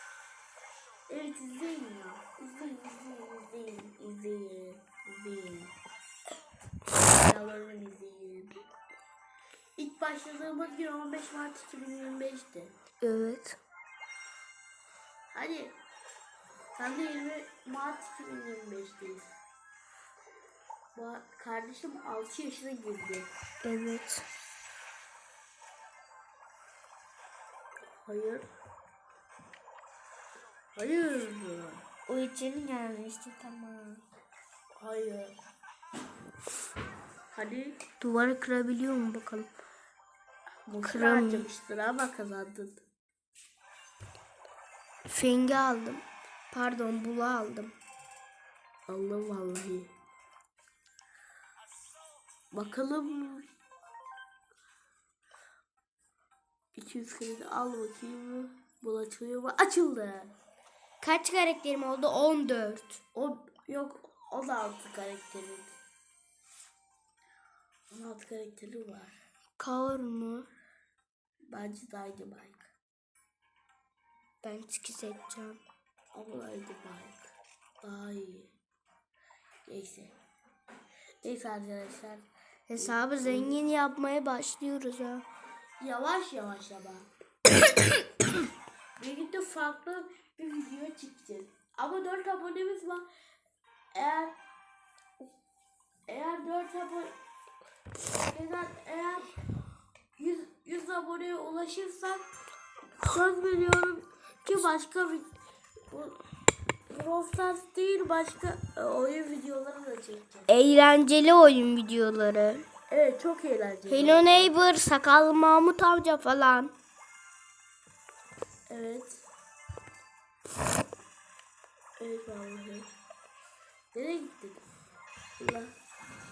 Evet izleyin ya. İzleyin, izleyin, izleyin, izleyin, izleyin. İlk başladığımız gün 15 Mart 2025'ti. Evet. Hadi. Sen de 20 Mart 2025'teyiz. Kardeşim 6 yaşına girdi. Evet. Hayır. Hayır. O için gelmişti tamam. Hayır. Hadi. Duvarı kırabiliyor mu bakalım? Mısır Kıram. harcamıştır ama kazandın. Fengi aldım. Pardon bulu aldım. Allah vallahi. Bakalım. 200 kredi al bakayım. Bu açılıyor mu? Açıldı. Kaç karakterim oldu? 14. O yok 16 karakteri. 16 karakteri var. Kavur mu? Bence Dynamite. Ben çiki seçeceğim. Ama Dynamite. Daha iyi. Neyse. Neyse arkadaşlar. Hesabı zengin yapmaya başlıyoruz ha. Yavaş yavaş ama. bir gün de farklı bir video çekeceğiz. Ama 4 abonemiz var. Eğer eğer 4 abone eğer, eğer 100, 100 aboneye ulaşırsak söz veriyorum ki başka bir Brawl değil başka e, oyun videoları da çekeceğiz. Eğlenceli oyun videoları. Evet çok eğlenceli. Hello Neighbor, Sakal Mahmut amca falan. Evet. Evet vallahi. Nereye gittik? Allah.